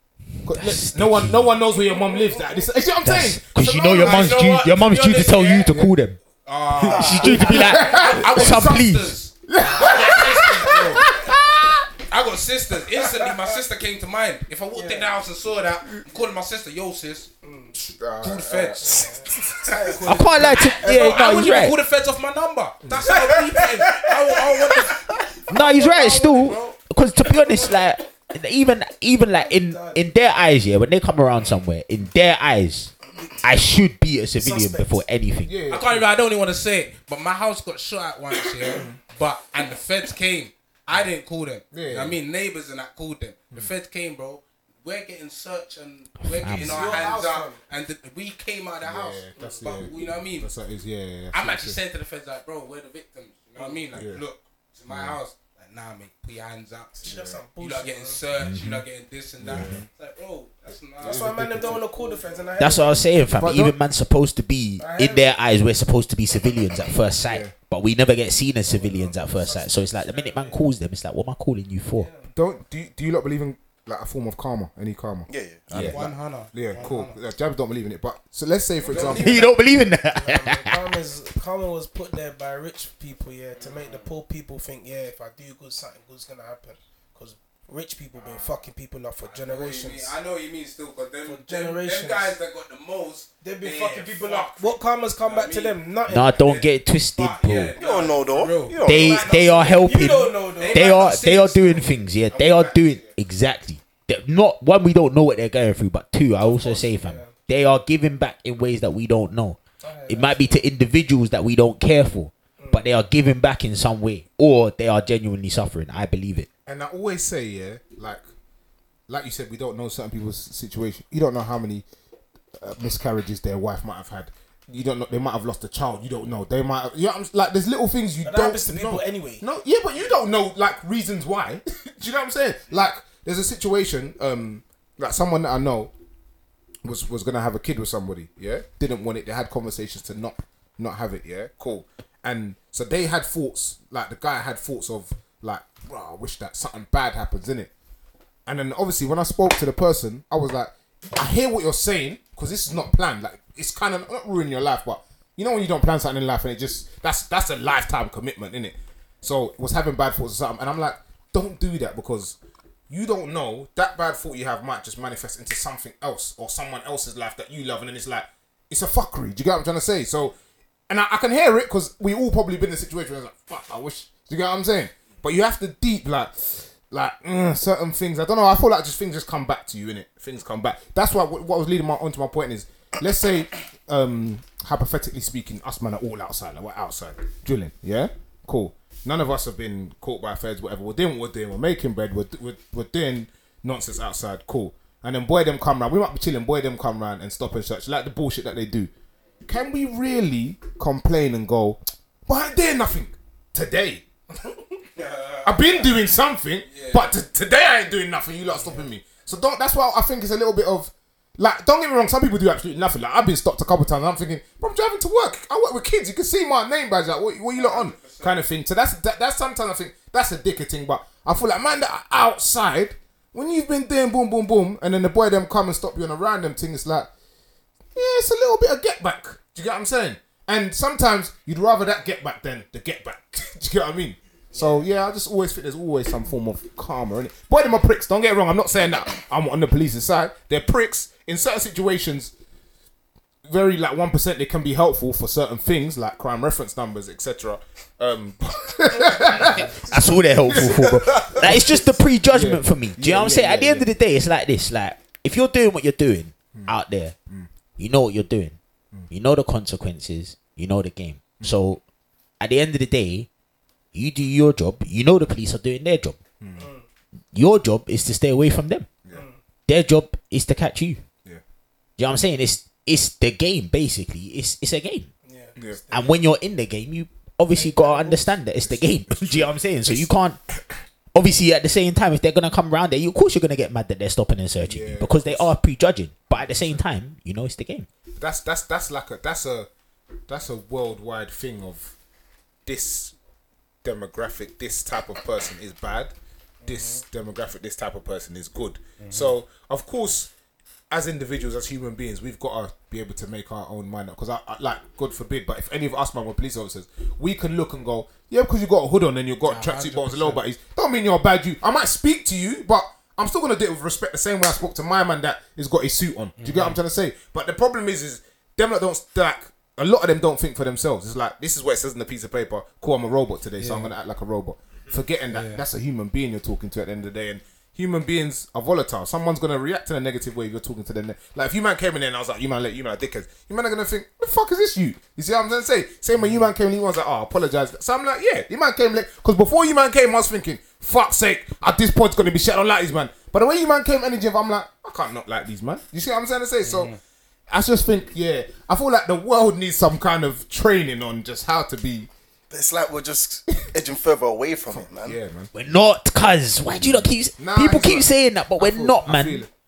'Cause let- No one, no one knows where your mom lives. That this, you see what I'm saying? Because you know your mum's know due, what? your mum's To due be to honest, tell you yeah. to call them. Ah. She's due to be I like, got son, please. sisters. I got sisters, bro. I got sisters. Instantly, my sister came to mind. If I walked in the house and saw that, I'm calling my sister, yo, sis, call the feds. I can't lie to. Bro, Yeah, I no, he's wouldn't even call right. the feds off my number. That's how I keep it. I would- I would want the No, he's right still. Because to be honest, like even even like in in their eyes, yeah, when they come around somewhere, in their eyes, I should be a civilian Suspect. before anything. I can't even. I don't even want to say it, but my house got shot at once, yeah. but and the feds came. I didn't call them. You know what I mean, neighbors and I called them. The feds came, bro. We're getting searched and we're getting our Your hands house, out, fam. and the, we came out of the house. that's- but yeah. you know what I mean. That's what it is. Yeah, yeah, yeah. I'm actually saying to the feds like, bro, we're the victims. You know what I mean? Like, Yeah. look, it's my house. Like, nah, mate, put your hands up. Yeah. That's some You bullshit, not getting bro. searched. You not getting this and that. It's like, bro, that's not. That's why man them don't want to call the feds. And I That's hear what I was saying, fam. But Even don't- man's supposed to be in their eyes, we're supposed to be civilians at first sight, but we never get seen as civilians at first sight. So it's like the minute man calls them, it's like, what am I calling you for? Don't do you, do you not believe in like a form of karma? Any karma? Yeah, yeah. yeah. One hundred. Yeah, cool. Yeah, Jabs don't believe in it, but so let's say for example, you don't believe in that? it, man. Karma is- Karma was put there by rich people, yeah, to make the poor people think, yeah, if I do good, something good's gonna happen. Because rich people been fucking people up for generations. I know what you mean still, because them, them, them generations. guys that got the most, They've been they fucking people fuck. up. What karma's come back to I mean- them? Nothing. nah, don't get it twisted, But, bro. yeah, You don't know though. Bro. You don't know. They they are you helping. don't know though. They might are not see they are us. doing things. Yeah, they are doing exactly. They're not one, we don't know what they're going through, but two, I also say, fam, they are giving back in ways that we don't know. It might be to individuals that we don't care for, but they are giving back in some way, or they are genuinely suffering. I believe it. and I always say, yeah, like, like you said, we don't know certain people's situation. You don't know how many uh, miscarriages their wife might have had. You don't know. They might have lost a child. You don't know. They might. Have, you know, what I'm s- like there's little things you But that don't happens to know. people anyway. No, yeah, but you don't know like reasons why. Do you know what I'm saying? Like there's a situation. Um, like someone that I know was was gonna have a kid with somebody, yeah, didn't want it. They had conversations to not not have it, yeah, cool. And so they had thoughts, like the guy had thoughts of like, "Bruh, I wish that something bad happens in it. And then obviously when I spoke to the person, I was like, I hear what you're saying because this is not planned. Like it's kind of not ruining your life, but you know when you don't plan something in life and it just that's that's a lifetime commitment, innit? So was having bad thoughts or something, and I'm like, don't do that because you don't know that bad thought you have might just manifest into something else or someone else's life that you love, and then it's like it's a fuckery. Do you get what I'm trying to say? So, and I, I can hear it because we all probably been in a situation where it's like, fuck, I wish. Do you get what I'm saying? But you have to deep like, like mm, certain things. I don't know. I feel like just things just come back to you, innit? Things come back. That's why what, what was leading my onto my point is, let's say, um, hypothetically speaking, us man are all outside. Like we're outside drilling. Yeah, cool. None of us have been caught by feds, whatever. We're doing what we're doing. We're making bread. We're, we're, we're doing nonsense outside. Cool. And then boy, them come round. We might be chilling. Boy, them come round and stop and search. Like the bullshit that they do. Can we really complain and go, but I did nothing today? I've been doing something, but t- today I ain't doing nothing. You lot are stopping me. So don't. That's why I think it's a little bit of like. Don't get me wrong. Some people do absolutely nothing. Like I've been stopped a couple times. And I'm thinking, bro, I'm driving to work. I work with kids. You can see my name badge. Like what, what you lot on? Kind of thing. So that's that, that's sometimes I think that's a dicker thing. But I feel like man, that are outside when you've been doing boom, boom, boom, and then the boy them come and stop you on a random thing. It's like yeah, it's a little bit of get back. Do you get what I'm saying? And sometimes you'd rather that get back than the get back. Do you get what I mean? So yeah, I just always think there's always some form of karma in it. Boy, them are pricks. Don't get it wrong. I'm not saying that I'm on the police's side. They're pricks in certain situations. Very like one percent, they can be helpful for certain things like crime reference numbers, etc. Um, That's all they're helpful for, bro. Like, it's just the prejudgment for me. Do you know what I'm yeah, saying? At yeah, the end yeah. Hmm. of the day, it's like this: like if you're doing what you're doing out there, you know what you're doing. You know the consequences. You know the game. Hmm. So, at the end of the day, you do your job. You know the police are doing their job. Hmm. Your job is to stay away from them. Their job is to catch you. yeah, Do you know what I'm saying? It's it's the game basically. It's it's a game, Yeah. and when you're in the game, you obviously gotta understand that it's the game. Do you know what I'm saying? So you can't. Obviously, at the same time, if they're gonna come around there, you, of course you're gonna get mad that they're stopping and searching you because they are prejudging. But at the same time, you know it's the game. that's that's that's like a that's a that's a worldwide thing of this demographic this type of person is bad this demographic this type of person is good so of course as individuals as human beings we've got to be able to make our own mind up because I, I like god forbid but if any of us man were police officers we can look and go yeah because you got a hood on and you've got tracksuit bottoms and low butties don't mean you're bad you i might speak to you but I'm still gonna do it with respect the same way I spoke to my man that has got his suit on. Do you get what I'm trying to say? But the problem is, is them that don't like a lot of them don't think for themselves. It's like this is what it says in the piece of paper. Cool, I'm a robot today, so I'm gonna act like a robot, forgetting that that's a human being you're talking to at the end of the day, and human beings are volatile. Someone's gonna react in a negative way if you're talking to them. Like if you man came in there and I was like, you man, like, you man, are dickheads. You man are gonna think, the fuck is this you? You see what I'm gonna say? Same when you man came, and he was like, oh, I apologize. So I'm like, yeah, you man came late because before you man came, I was thinking, fuck's sake, at this point it's gonna be shit on like these man. But the way you man came energy, I'm like, I can't not like these man. You see what I'm trying to say? So. I just think, yeah, I feel like the world needs some kind of training on just how to be. It's like we're just edging further away from it, man. Yeah, man. We're not, cuz. Why do you not keep. Nah, people it's keep not. saying that, but we're feel- not, I man. feel it.